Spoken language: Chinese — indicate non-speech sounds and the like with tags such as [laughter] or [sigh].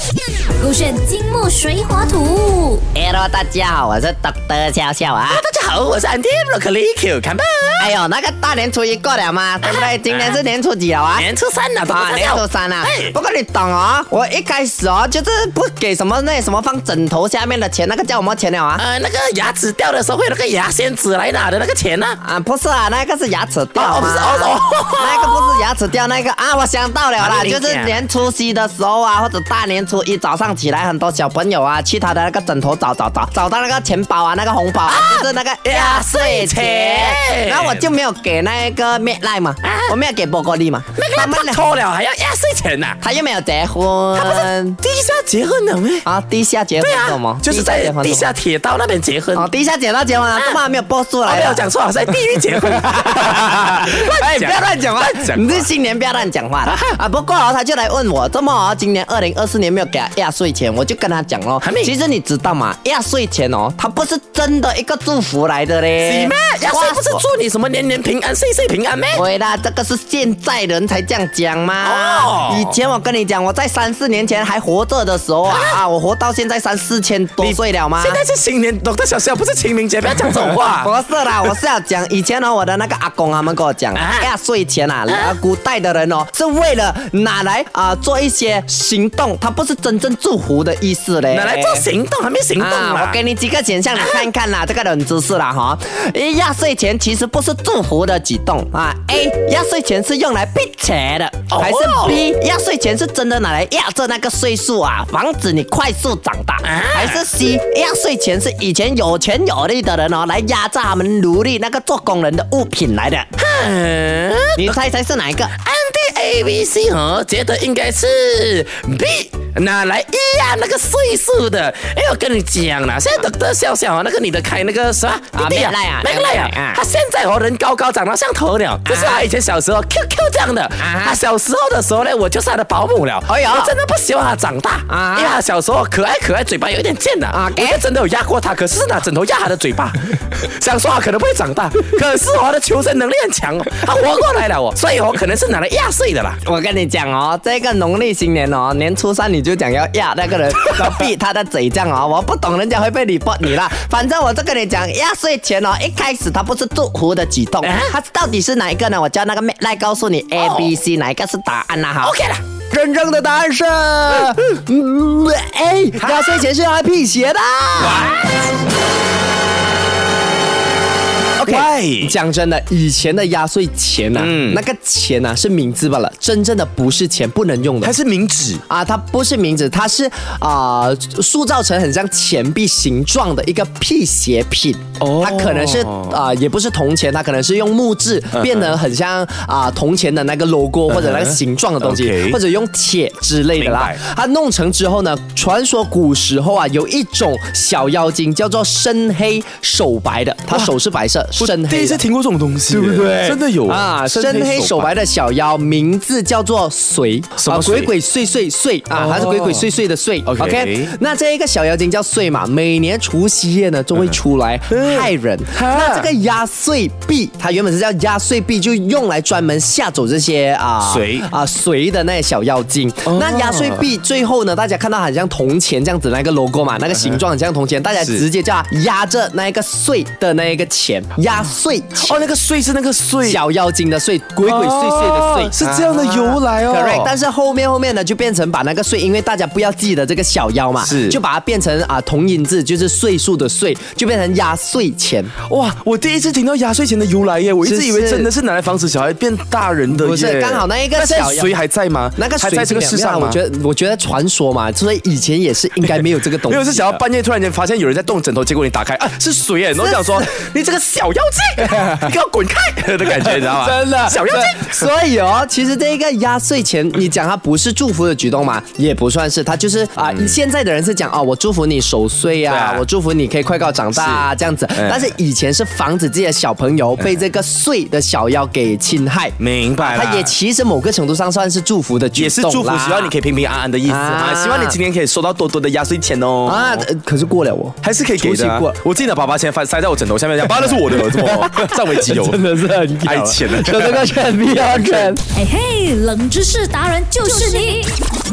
勾选金木水火土。 Hello，大哎家好，我是 Doctor 笑笑啊。大家好，我是 Andy Broccoli Q 看吧。哎呦，那个大年初一过了嘛，对不对？今天是年初几了啊？哎年初三了吧啊，？年初三啊哎！不过你懂哦，我一开始哦，就是不给什么那什么放枕头下面的钱，那个叫什么钱了啊？呃，那个牙齿掉的时候会有那个牙仙子来拿的那个钱呢、啊，不是啊，那个是牙齿掉哦嘛不是哦哦 [laughs] 那个不是牙齿掉，那个啊，我想到了啦啊，你就理解是年初夕的时候啊，或者大年初一早上起来，很多小朋友啊，去他的那个枕头找找找，找到那个钱包啊，那个红包啊，就是那个压岁钱啊然后我就没有给那个 m i d l i 嘛，我没有给波哥利嘛，他那个他错了还要压岁钱呐、啊他又没有结他不是婚地下结婚了咩？啊，地下结婚对是什么啊？，就是结在婚地是什么下铁道那边结婚。哦，地下结到结婚啊，这么还没有播出啊来没有的。讲错，是在地狱结婚。 [laughs] 哎 [laughs] 哎，不要乱讲话！你这新年不要乱讲话 [laughs] 的啊！不过哦，他就来问我，这么哦，今年二零二四年没有给他压岁钱，我就跟他讲哦还没，其实你知道吗？压岁钱哦，它不是真的一个祝福来的嘞。你们哎压岁不是哇祝你什么年年平安、岁岁平安咩？对啦，这个是现在人才这样讲嘛。哦以前我跟你讲，我在三四年前还活着的时候啊，啊我活到现在三四千多岁了嘛。现在是新年，懂得小小不是清明节，不要讲这种话。不是啦， [laughs] 我是要讲以前哦呢，我的那个阿公他们跟我讲，啊压岁钱啊，啊古代的人哦，是为了拿来啊、做一些行动，它不是真正祝福的意思嘞。拿来做行动，还没行动啊！啦我给你几个选项，你看一看啦，这个冷知识啦哈。诶压岁钱其实不是祝福的举动啊。A. 压岁钱是用来避邪的，哦还是 B. 压岁钱是真的拿来压着那个岁数啊，防止你快速长大，啊还是 C. 压岁钱是以前有钱有力的人哦，来压榨他们奴隶那个做工人的物品来的？嗯你猜猜是哪一个？ ，Andy A B C 和觉得应该是 B，哪来一呀、那个岁数的？哎，我跟你讲啦，现在等得笑笑啊，那个女的开那个啥啊弟弟麦赖啊麦赖麦赖啊啊，她现在和人高高长到像头鸟，这是她以前小时候 QQ 这样的。她小时候的时候呢，我就是她的保姆了。啊哎呦我真的不喜欢她长大啊啊，因为她小时候可爱可爱，嘴巴有一点贱的啊啊，我就真的有压过她，可是是拿枕头压她的 [laughs] 嘴巴，想说她可能不会长大，可是我的求生能力很强哦，她活过来了哦，所以我可能是拿来压碎的啦。我跟你讲哦，这个农历新年哦，年初三你就讲要压那个人，要闭他的嘴这样哦，我不懂人家会被你驳你 [laughs] 啦。反正我就跟你讲，压岁钱哦，一开始它不是祝福的举动啊，它到底是哪一个呢？我叫那个妹来告诉你 A 哦 B C 哪一个是答案啦、哈。 OK 啦，真正的答案是，嗯，A 压岁钱是用来辟邪的。 Why？讲真的，以前的压岁钱呐、啊嗯那个钱呐、啊是名字罢了，真正的不是钱，不能用的它。是明纸。啊，它不是名字，它是啊、塑造成很像钱币形状的一个辟邪品。哦它可能是啊、也不是铜钱，它可能是用木质嗯变得很像啊、铜钱的那个 logo 或者那个形状的东西 OK 或者用铁之类的啦明白。它弄成之后呢，传说古时候啊，有一种小妖精叫做身黑手白的，它手是白色，身黑啊的。听过这种东西，对不对？真的有啊，身黑手白的小妖，名字叫做隋，么啊、隋鬼鬼祟祟祟啊，哦还是鬼鬼祟祟的祟。 OK 那这一个小妖精叫祟嘛，每年除夕夜呢就会出来嗯害人。那这个压岁币，它原本是叫压岁币，就用来专门吓走这些啊隋啊隋的那些小妖精。哦那压岁币最后呢，大家看到很像铜钱这样子那个 logo 嘛，那个形状很像铜钱，大家嗯是直接叫它压着那一个岁的那一个钱，压岁钱。哦，那个碎是那个碎，小妖精的祟，鬼鬼祟祟的祟，哦是这样的由来哦 Correct，但是后面后面呢，就变成把那个岁，因为大家不要记得这个小妖嘛，是啊就把它变成啊同音字，就是岁数的岁，就变成压岁钱。哇，我第一次听到压岁钱的由来耶！我一是直以为是真的是拿来防止小孩变大人的耶。不是刚哦好那一个那现小在妖谁还在吗？那个还水在这个世上吗？我觉得我觉得传说嘛，所以以前也是应该 [laughs] 没有这个东西。没有，是想要半夜突然间发现有人在动枕头，结果你打开啊，是谁耶？然后想说你这个小妖 [laughs] 精，你给我滚开的感 [laughs] 觉，你知道吗？真的小妖精。所以哦，其实这一个压岁钱，你讲它不是祝福的举动嘛，也不算是，它就是啊、现在的人是讲哦，我祝福你守岁嗯啊，对啊嗯我祝福你可以快高长大啊，这样子。但是以前是防止自己的小朋友被这个岁的小妖给侵害，明白了它也其实某个程度上算是祝福的举动也是祝福，啦希望你可以平平安安的意思啊啊希望你今年可以收到多多的压岁钱哦。啊，呃可是过了哦。 [laughs] 还是可以给的啊、除夕过我自己的爸爸钱塞塞在我枕头下面，讲爸那是我的，有这么 [laughs] 占为己有，真的是很爱屌钱的有这个权利要 [laughs] 权。嘿哎嘿，冷知识达人就是你。